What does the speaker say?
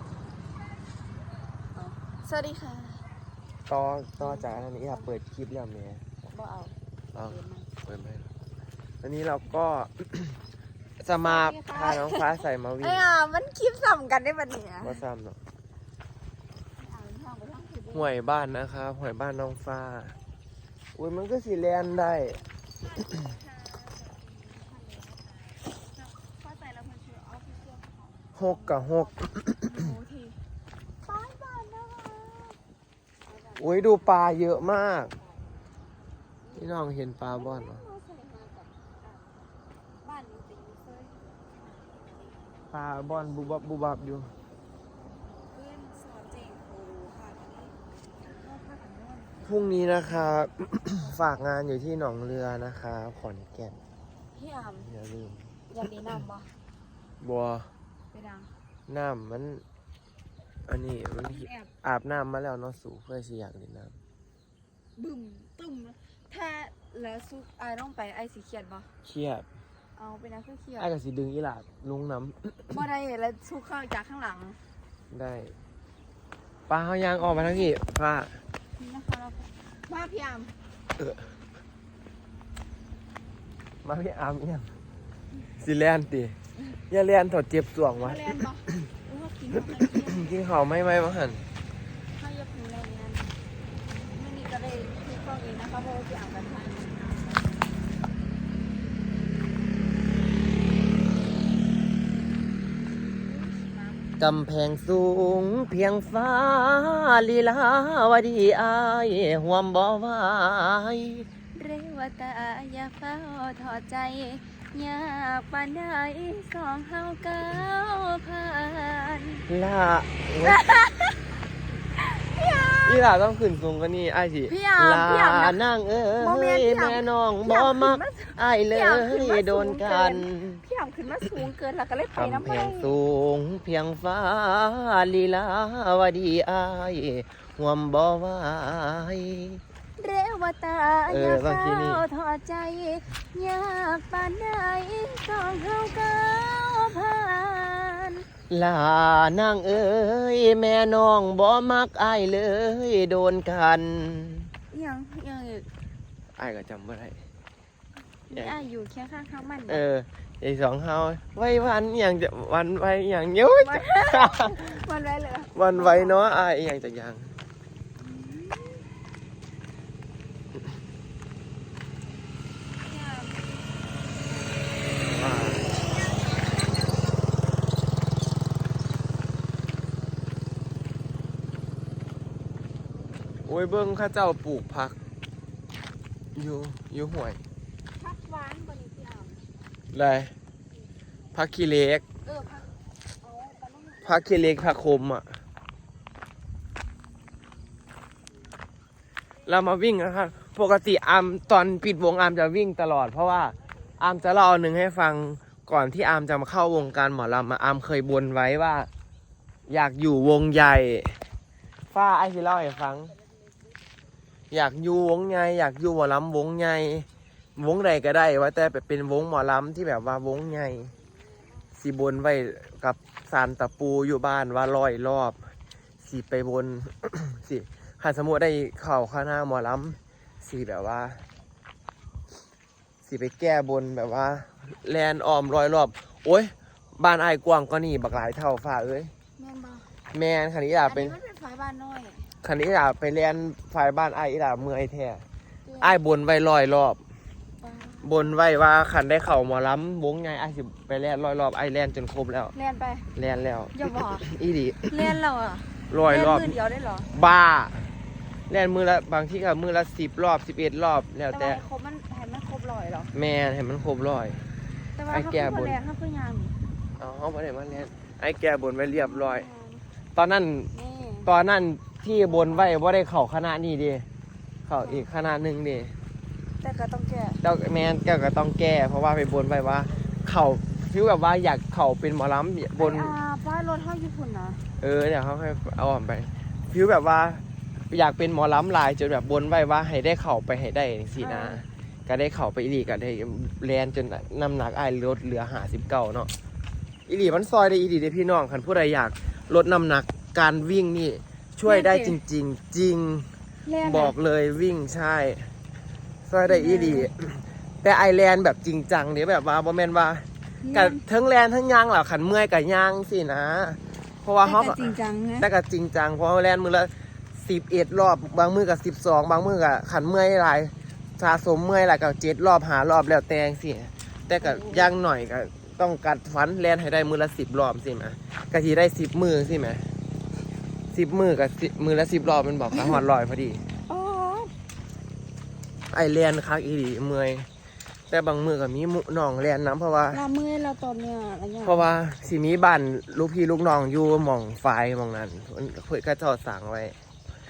สวัสดีค่ะต่อต่อจากอันนี้อยากเปิดคลิปแล้วเมียบ่เอาเอาเปิดไหมวันนี้เราก็ จะมาพาน้องฟ้าใสมาวิ่ไอ้งอะมันคลิปสัมกันได้ปะเนี่ยว่าซ้ำเนาะอ่านช่องไปช่องคือห่วยบ้านนะครับห่วยบ้านน้องฟ้าอุ้ยมันก็สีแลนได้ เข้าใจแล้วมันคือออฟฟิเชียลของ หกกับหกหมูทีป้ายบ้านนะคะอุ้ยดูปลาเยอะมากพี่น้องเห็นปลาบ้อนเหรอเขาใส่มากับอะบ้านนี้จะอยู่เซยปลาบ้อนบุบับบุบับอยู่เพื่อนสอนเจงโอ้ค่ะตอนนี้เข้าพักกันนอนพรุ่งนี้นะครับฝากงานอยู่ที่หนองเรือนะครับขอนแก่นพี่อามอย่าลืมอยากดีน้ำบ่บัว ไปดังน้ำมัน อันนี้มันแอบอาบน้ำมาแล้วเนาะสูเพื่อสิอยากเล่นน้บึ้มตึ้มถ้าแล้วซุกไอ้ต้องไปไอ้สีเขียดบ่ำเครียดเอาไปนะคือเขียดไอ้กับสิดึงอีหลาดลุงน้บ่ได้แล้วซุกเข้าจากข้างหลังำได้ปลาเขายางออกมาทั้งนี้ป้า นี่นะคะเราว่าพี่อามมาพี่อาร์มเอียงสิแลนติ อย่าแลนถอดเจ็บสวงวะ มาเรียนบ่รู้ว่ากินอะไรเที่ยงกินข้าวไม่ไหมบ้างหันถ้าอยากกินอะไรเนี้ยไม่นี่ก็ได้ที่ข้อเองนะคะเพราะว่าพี่อามกันทานกำแพงสูงเพียงฟ้า ลีลาวดีอายห่วมบ่ไหว เรวตาอย่าเฝ้าถอดใจอ ยากปานใดสองเฮาก้าวผ่านล่ะอีหล่าต้องขึ้นสูงกว่านี้ไอ้ายสิพี่อามพี่อามลานะนั่งเอ้บ่แม่นยพี่อามแม่น้องพี่บ่อามมักขึ้นมาอ้ายเลพี่อามขึ้นมายโดนสูงเกิกันนพี่อามขึ้นมาสูงเกินแล้วก็เลยไปกำน้ำแพไม่งสูงเพียงฟ้าลีลาวดีอายห่วมบ่ไหว เรวตาเออย่าอบางทีนี่เฝ้าถอดใจ อยากปานใดสองเฮาก้าวผ่านลานางเอ้ยแม่น้องบ่มักอายเลย โดนกันอิหยังอิหยังอีกอายก็จำบ่ได้นี่อาอยู่แค่ข้างข้างๆมันเออไอ้สองเฮาไว้วันอหย่างจะวันไว้อหย่างเยอะมันไว้เลยวันไว้เนาะอายอหย่างจะยัง อ้ยเบิ้งเข้าเจ้าปลูกผัก อยู่อยู่ห่วยพักหวานบนนี้พี่อามไรผักขี้เหล็กเออพักเอาแต่ต้องผักขี้เหล็กผักคมอะ เรามาวิ่งนะครับ ปกติอามตอนปิดวงอามจะวิ่งตลอด เพราะว่าอามจะเล่าหนึ่งให้ฟังก่อนที่อามจะมาเข้าวงการหมอลำอะอามเคยบนไว้ว่า อยากอยู่วงใหญ่ ฟ้าไอ้ที่เล่าให้ฟัง อยากอยู่วงใหญ่อยากอยู่หมอลำวงใหญ่วงใดก็ได้ว่าแต่เป็นวงหมอลำที่แบบว่าวงใหญ่สีบนไว้กับสารตะปูอยู่บ้านว่าร้อยรอบสีไปบนสิขันสมมติได้เข่าข้างหน้าหมอลำสีแบบว่าสีไปแก้บนแบบว่า แลนออมร้อยรอบ โอ้ยบ้านไอ้ายกว้างก็นี่บักหลายเท่าฝ่าเอ้ยแม่นบ่แม่นคันนี้อยาอักนเป็นนี้มันเป็นฝายบ้านน้อย คันนี้อยากไปเรียนฝ่ายบ้านไอ้ายอีหล่าเมื่อยแท้ไอ้ายบนไว้ร้อยรอบป้าบนไว้ว่าขันได้เข่าหมอลำวงไงไอ้ายสิไปแล่นร้อยรอบไอ้ายแล่นจนครบแล้วเรียนไป แล่นแล้วอย่าบอก อีดีเรียนเราอะร้อยเรียนรอบ มือเดียวได้เหรอบ้าแล่นมือละบางที่ก็มือละสิบรอบสิบเอ็ดรอบแล้วแต่แต่ว่าให้ครบมันให้มันครบร้อยเหรอ แม่นให้มันครบร้อย แต่ว่าไอ้เขาแก้คือบนแรงเขาคือยางนี่เอาเขาไม่ได้มาเล่นไอ้แก่บนไว้เรียบร้อย ตอนนั้นนี่ตอนนั้น ที่บนไว้ว่าได้เข่าคณะนี้ดิเข่าอีกคณะหนึ่งดิแต่ก็ต้องแก้เจ้าแมนแก้วก็ต้องแก้ เพราะว่าไปบนไว้ว่า เข่าฟิวแบบว่าอยากเข่าเป็นหมอลำบนไอ้อาป้ายรถเท่าญี่ปุ่นนะเออเดี๋ยวเขาให้เอาออกไปฟิวแบบว่า อยากเป็นหมอลำลายจนแบบบนไว้ว่า ให้ได้เข่าไปให้ได้สินะ ก็ได้เข้าไปอีหลีก็ได้แลนจนน้ำหนักอ้ายลดเหลือหาสิบเก้าเนาะอีหลีมันซอยได้อีหลีเด้พี่น้องคันผู้ใดอยากลดน้ำหนักการวิ่งนี่ ช่วยได้จริง ๆ จริง แล่นบอกเลยวิ่งใช่ซอยได้อีหลีแต่ไอแลนด์แบบจริงจังเนี่ยแบบว่าบ่แม่นว่ากับทั้งแลนทั้งยางเหล่าขันเมื่อยกับยางสินะ เพราะว่าเขาแต่จริงจังนะแต่ก็จริงจังเพราะว่าแลนมือละสิบเอ็ดรอบบางมือกับสิบสองบางมือกับขันเมื่อยหลายสะสมเมื่อยหลายกับเจ็ดรอบหารอบแล้วแต่งสิแต่ก็ย่างหน่อยก็ต้องกัดฟันแลนให้ได้มือละสิบรอบสิมะกะทีได้สิบมือสิมะ สิบมือกับ10มือละสิบรอบมันบอกกะหอดลอยพอดี อ๋อไอแลนคักอีหลีเมื่อยแต่บางมือก็มีหมุน้องแลนน้ำเพราะว่า เราเมื่อยเราตอนเนี้ยอะไรเงี้ยเพราะว่าสิมีบ้านลูกพี่ลูกน้องอยู่หมองไฟหมองนั้นเพิ่นเพื่อนก็เจอดสั่งไว้